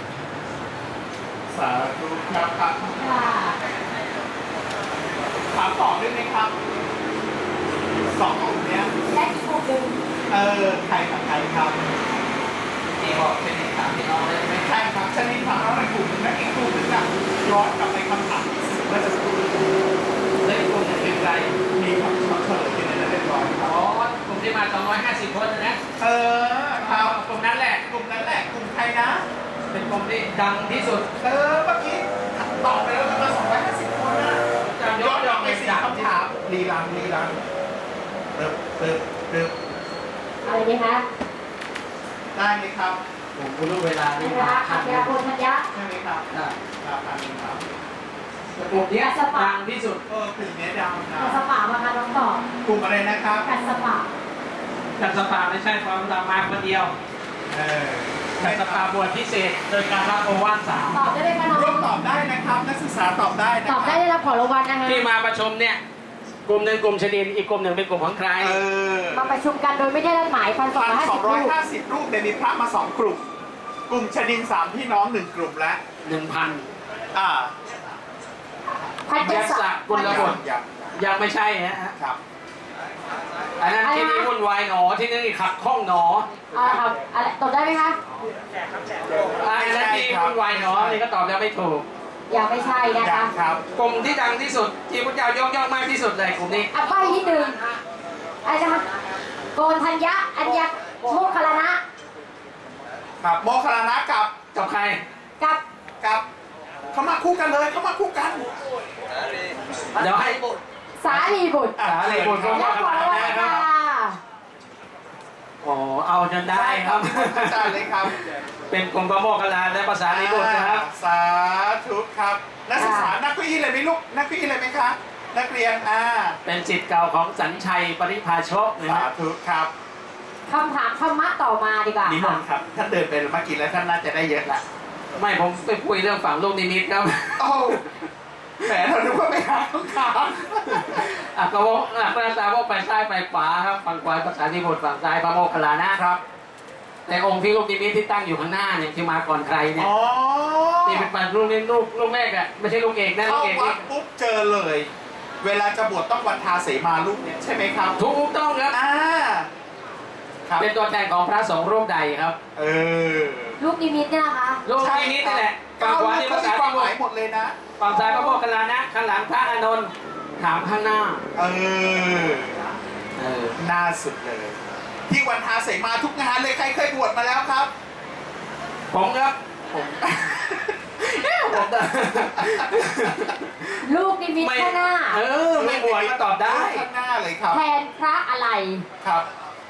เออใครกับใครครับที่บอกเป็นถามพี่น้องได้ไหมใช่ครับชนิดถามว่าในกลุ่มหนึ่งและอีกกลุ่มหนึ่งนะย้อนกลับไปคำถามเมื่อจะพูดเล่นกลุ่มจะเป็นไรมีคำเฉลยที่ในนั้นเรียบร้อยคอ๋รับอกลุ่มที่มา250คนนะเออครับกลุ่มนั้นแหละกลุ่มนั้นแหละกลุ่มใครนะ เป็นกลุ่มที่ดังที่สุด เออเมื่อกี้ตอบไปแล้วประมาณ250 คนนะย้อนกลับไปสี่คำถามรีรันรีรันเติบเติบเติบ อะไรดีคะได้ไหมครับผมคุณรู้เวลาอันี่ญมาญาทัอันญญาโพธัญญะ ใช่ไหมครับได้ครับอันนี้ครับกลุ่มเนี้ยดังที่สุดเออกลุ่มเนี้ยดาวนะกัสปะมาคะน้องตอบกลุ่มอะไรนะครับ กัสปะจัดสปาไม่ใช่ความดำมาคนเดียวเออจัดสปาบวชพิเศษ โดยการรับโอวาทสามตอบได้ไหมคะน้องร่วมตอบได้นะครับ นักศึกษาตอบได้นะตอบคได้รับได้รับของรางวัลนะคะที่มาประชุมเนี่ย กลุ่มหนึ่งกลุ่มชดินอีกกลุ่มหนึ่งเป็นกลุ่มของใคร เออมาประชุมกันโดยไม่ได้นัดหมายพันสองพันร้อยห้าสอสิงบร้อยรูปห้าสิบรูปเนี่ยมีพระมาสองกลุ่ม กลุ่มชดินสามพี่น้องหนึ่งกลุ่มและหนึ่งพันอ่าพันเจ็ดยักษ์สัละกกุลบุตรยังยังไม่ใช่นะฮะครับ อันนั้นที่นี่วุ่นวายหนอที่นี่ขัดข้องหนอเอาละครับอะไรตอบได้ไหมคะ อันนั้นที่วุ่นวายหนอนี่ก็ตอบยังไม่ถูก ยังไม่ใช่นะยัคะงครับ กลุ่มที่ดังที่สุด ที่พระเจ้ายกย่องมากที่สุดเลยกลุ่มนี้ อะใบนิดนึงอะไรนะคะโกนธัญญะอัญญาโมคคลานะ ครับโมคคลานะกับกับใคร กับกับเขามาคู่กันเลยเขามาคู่กันเดี๋ยวให้สาลีบุตรอะสาลีบุตร และของรางวัลค่ะ อ๋อ เอาจนได้ครับ อาจารย์เลยครับ เป็นกลุ่มพระโมคคัลลาและภาษาลิบุตรนะครับ สาธุครับ นักศึกษา นักเก้าอี้เลยไหมลูก นักเก้าอี้เลยไหมคะ นักเรียน อ่า เป็นสิทธิ์เก่าของสัญชัยปริภาชกนะคสารับธุครับ คำถามธรรมะต่อมาดีกว่านิมนต์ครับ ท่านเดินไปเมื่อกี้แล้วท่านน่าจะได้เยอะละไม่ผมไปคุยเรื่องฝั่งลูกนิมิตครับ โอ้แหมเราดูว่าไปหาคำถามอะก็วกอะพระตาวกไปซ้ายไปขวาครับฝั่งขวาภาษาลิบุตรฝั่งซ้ายพระโมคคัลลานะครับ แต่องค์ที่ลูกนิมิตที่ตั้งอยู่ข้างหน้าเนี่ยที่มาก่อนใครเนี่ยอ๋อนี่เป็นปันลูกนี้ลูกลูกแรกอะไม่ใช่ลูกเอกนะลูเข้ากเอกวันี่ดปุ๊บเจอเลย เวลาจะบวชต้องวันทาเสมาลูกเนี่ยใช่ไหมครับถูกต้องครับ อ่าครับเป็นตัวแทนของพระสงฆ์รูปใดครับเออลูกนิมิตเนี่ยนะคะ ลูกนิมิตนี่แหละฝั่เก้างขลูวากนี่เขาภามีษาความลิหบุมายตรหมดเลยนะ ฝั่งซ้ายพระโมคคัลลานะข้างหลังพระอานนท์ถามข้างหน้าเออเออ น่าสุดเลย ที่วันทาเสมาทุกงานเลยใครเคยบวชมาแล้วครับ ผมครับผม ผมลูกนิมิตไม่ข้างหน้า เออไม่บวชก็ตอบได้ข้างหน้าเลยครับ แทนพระอะไร ครับ